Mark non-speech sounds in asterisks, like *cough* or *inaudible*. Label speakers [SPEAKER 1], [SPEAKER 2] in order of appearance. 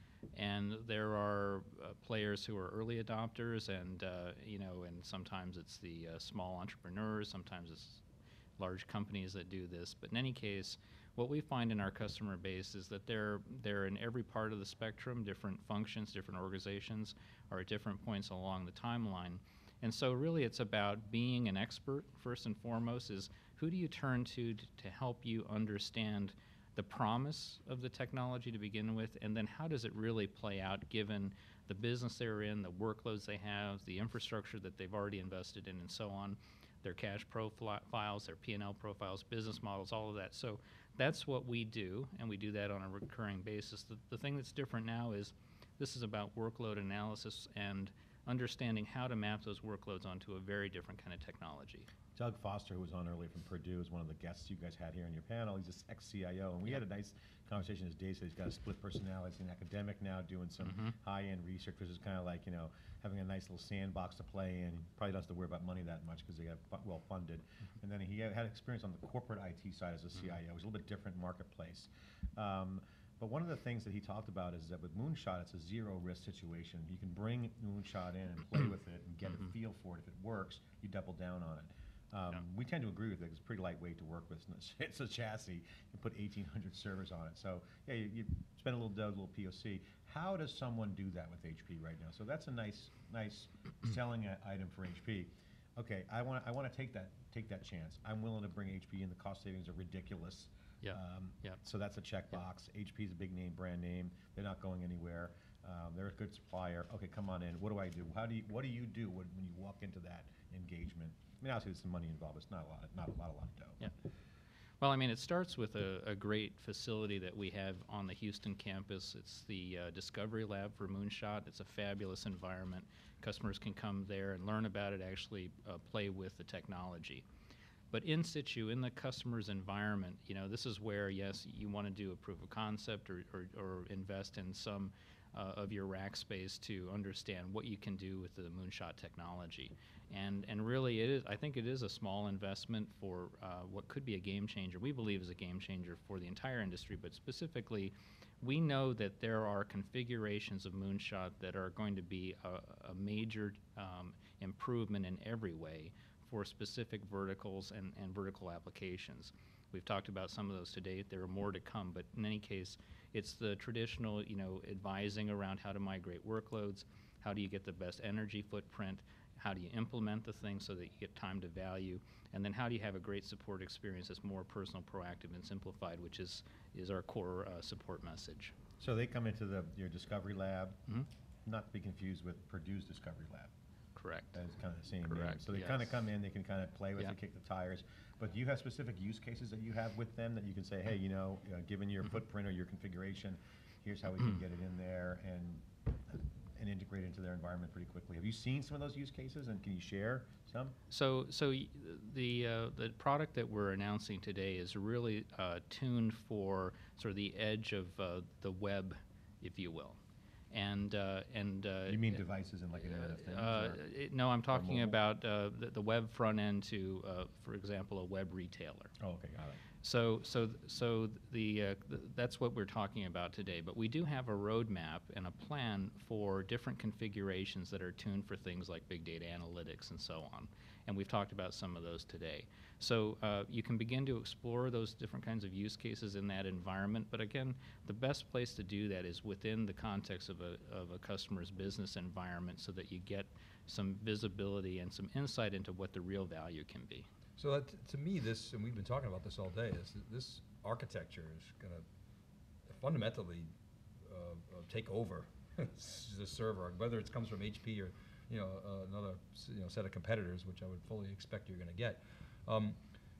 [SPEAKER 1] And there are uh, players who are early adopters, and uh, you know, and sometimes it's the uh, small entrepreneurs, sometimes it's large companies that do this. But in any case, what we find in our customer base is that they're they're in every part of the spectrum. Different functions, different organizations are at different points along the timeline. And so, really, it's about being an expert first and foremost. Is who do you turn to to, to help you understand the promise of the technology to begin with, and then how does it really play out given the business they're in, the workloads they have, the infrastructure that they've already invested in, and so on, their cash profiles, their P&L profiles, business models, all of that. So that's what we do, and we do that on a recurring basis. The, the thing that's different now is this is about workload analysis and understanding how to map those workloads onto a very different kind of technology.
[SPEAKER 2] Doug Foster, who was on earlier from Purdue, is one of the guests you guys had here on your panel. He's this ex-CIO, and we had a nice conversation. As Dave said, he's got a split personality. He's an academic now, doing some
[SPEAKER 1] Mhm.
[SPEAKER 2] high-end research, which is kind of like you know having a nice little sandbox to play in. Probably doesn't have to worry about money that much because they got well funded. And then he had had experience on the corporate IT side as a CIO. It was a little bit different marketplace. Um, but one of the things that he talked about is that with Moonshot, it's a zero risk situation. You can bring Moonshot in and play *clears throat* with it and get
[SPEAKER 1] Mhm.
[SPEAKER 2] a feel for it. If it works, you double down on it. Um,
[SPEAKER 1] Yeah.
[SPEAKER 2] We tend to agree with it. It's pretty lightweight to work with. *laughs* It's- It's a chassis. You put 1,800 servers on it. So yeah, you, you spend a little dough, a little POC. How does someone do that with HP right now? So that's a nice, nice *clears throat* selling item for HP. Okay, I want, I want to take that, take that chance. I'm willing to bring HP in. The cost savings are ridiculous.
[SPEAKER 1] Yeah,
[SPEAKER 2] Um,
[SPEAKER 1] yeah.
[SPEAKER 2] So that's a checkbox. HP is a big name, brand name. They're not going anywhere. Um, they're a good supplier. Okay, come on in. What do I do? How do you, what do you do when, when you walk into that engagement? I mean, obviously, there's some money involved. It's not a lot, not a lot, a lot of dough.
[SPEAKER 1] Yeah. Well, I mean, it starts with a, a great facility that we have on the Houston campus. It's the uh, Discovery Lab for Moonshot. It's a fabulous environment. Customers can come there and learn about it, actually uh, play with the technology. But in situ, in the customer's environment, you know, this is where, yes, you want to do a proof of concept or, or, or invest in some uh, of your rack space to understand what you can do with the Moonshot technology. And, and really, it is, I think it is a small investment for uh, what could be a game changer. We believe is a game changer for the entire industry, but specifically, we know that there are configurations of Moonshot that are going to be a, a major um, improvement in every way for specific verticals and, and vertical applications. We've talked about some of those today. There are more to come, but in any case, it's the traditional, you know, advising around how to migrate workloads, how do you get the best energy footprint, how do you implement the thing so that you get time to value, and then how do you have a great support experience that's more personal, proactive, and simplified, which is, is our core uh, support message.
[SPEAKER 2] So they come into the, your Discovery Lab,
[SPEAKER 1] Mhm.
[SPEAKER 2] not to be confused with Purdue's Discovery Lab.
[SPEAKER 1] Correct.
[SPEAKER 2] That is kind of the same name.
[SPEAKER 1] Correct,
[SPEAKER 2] So they kind of come in, they can kind of play with
[SPEAKER 1] Yeah.
[SPEAKER 2] it, kick the tires. But do you have specific use cases that you have with them that you can say, hey, you know, uh, given your
[SPEAKER 1] Mhm.
[SPEAKER 2] footprint or your configuration, here's how we can get it in there and, and integrate into their environment pretty quickly. Have you seen some of those use cases and can you share some?
[SPEAKER 1] So, so the uh, the product that we're announcing today is really uh, tuned for sort of the edge of uh, the web, if you will, and uh, and uh,
[SPEAKER 2] You mean devices and like Internet of Things?
[SPEAKER 1] Uh,
[SPEAKER 2] or-
[SPEAKER 1] it- no, I'm talking about uh, the, the web front end to, uh, for example, a web retailer.
[SPEAKER 2] Oh, okay, got it.
[SPEAKER 1] So, so, so the, uh, th- that's what we're talking about today. But we do have a roadmap and a plan for different configurations that are tuned for things like big data analytics and so on. And we've talked about some of those today. So uh, you can begin to explore those different kinds of use cases in that environment. But again, the best place to do that is within the context of a, of a customer's business environment so that you get some visibility and some insight into what the real value can be.
[SPEAKER 3] So that, to me, this, and we've been talking about this all day, is that this architecture is going to fundamentally uh, uh, take over *laughs* the server, whether it comes from HP or, you know, uh, another, you know, set of competitors, which I would fully expect you're going to get. Um,